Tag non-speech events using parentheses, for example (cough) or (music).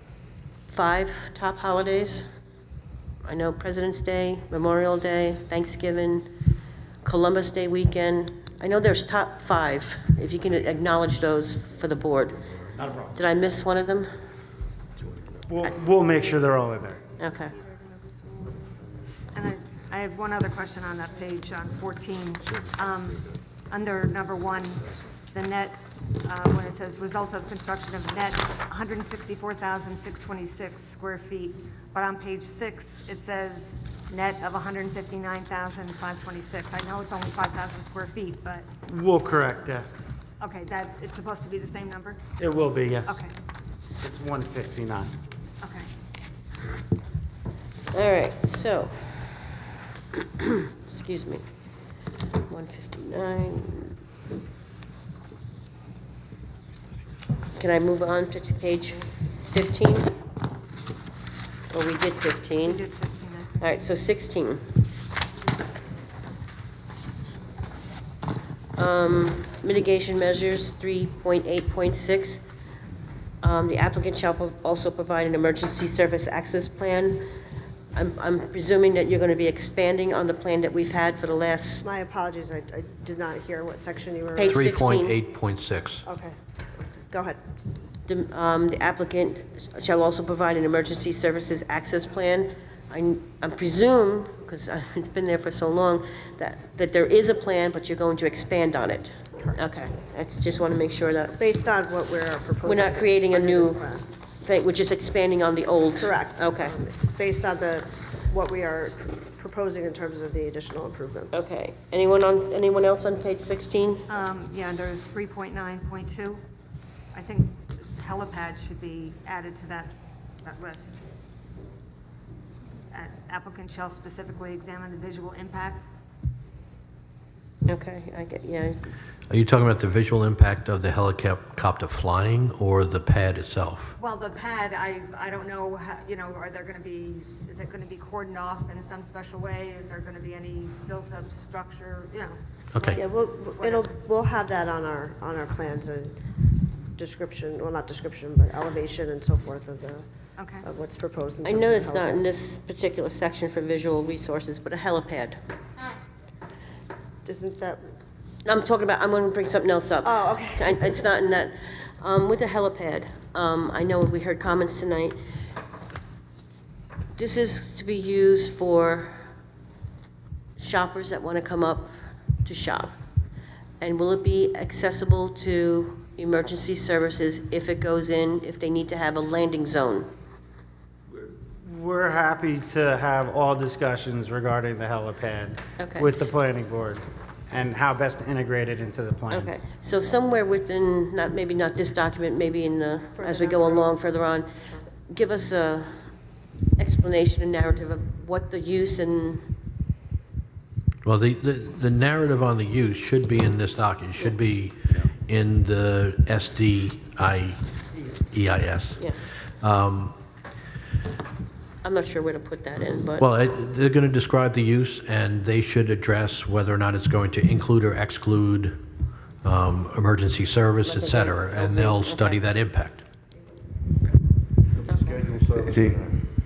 five top holidays. I know President's Day, Memorial Day, Thanksgiving, Columbus Day weekend. I know there's top five, if you can acknowledge those for the board. Not a problem. Did I miss one of them? We'll, we'll make sure they're all in there. Okay. and I, I have one other question on that page, on fourteen. Um, under number one, the net, uh, when it says results of construction of net, one hundred and sixty-four thousand, six twenty-six square feet, but on page six, it says net of one hundred and fifty-nine thousand, five twenty-six. I know it's only five thousand square feet, but, We'll correct that. okay, that, it's supposed to be the same number? It will be, yes. Okay, It's 159. okay. All right, so, (clears throat) excuse me, 159. Can I move on to page 15? Well, we did 15. You did 15, I think. All right, so 16. Um, Mitigation measures, 3.8.6. Um, The applicant shall pro- also provide an emergency service access plan. I'm I'm presuming that you're going to be expanding on the plan that we've had for the last, My apologies, I, I did not hear what section you were. Page- 3.8.6. Okay, go ahead. the um, the applicant shall also provide an emergency services access plan. I I presume, because it's been there for so long, that, that there is a plan, but you're going to expand on it. Okay, I just want to make sure that, Based on what we're proposing. We're not creating a under this new- plan. that we're just expanding on the old. Correct. Okay, Um, Based on the, what we are proposing in terms of the additional improvements. okay. Anyone on, anyone else on page 16? Um, yeah, under 3.9.2, I think helipad should be added to that, that list. A- Applicant shall specifically examine the visual impact. Okay, I get, yeah, Are you talking about the visual impact of the helicopter flying or the pad itself? Well, the pad, I, I don't know, how- you know, are there going to be, is it going to be cordoned off in some special way? Is there going to be any built-up structure, you know? Okay. Yeah, we'll, it'll, we'll have that on our, on our plans and description, well, not description, but elevation and so forth of the, Okay. of what's proposed in I terms of. know it's not how- in this particular section for visual resources, but a helipad. Isn't that, I'm talking about, I'm going to bring something else up. Oh, okay. I- It's not in that, um, with the helipad, um, I know we heard comments tonight. This is to be used for shoppers that want to come up to shop. And will it be accessible to emergency services if it goes in, if they need to have a landing zone? We're happy to have all discussions regarding the helipad Okay. with the planning board and how best to integrate it into the plan. Okay, so somewhere within, not, maybe not this document, maybe in the, as we go along further on, give us a explanation and narrative of what the use and, Well, the, the the narrative on the use should be in this document, should be in the E SDIEIS. yeah. Um, I'm not sure where to put that in, but, Well, it- they're going to describe the use, and they should address whether or not it's going to include or exclude um, emergency service, et cetera, and they'll study that impact. See,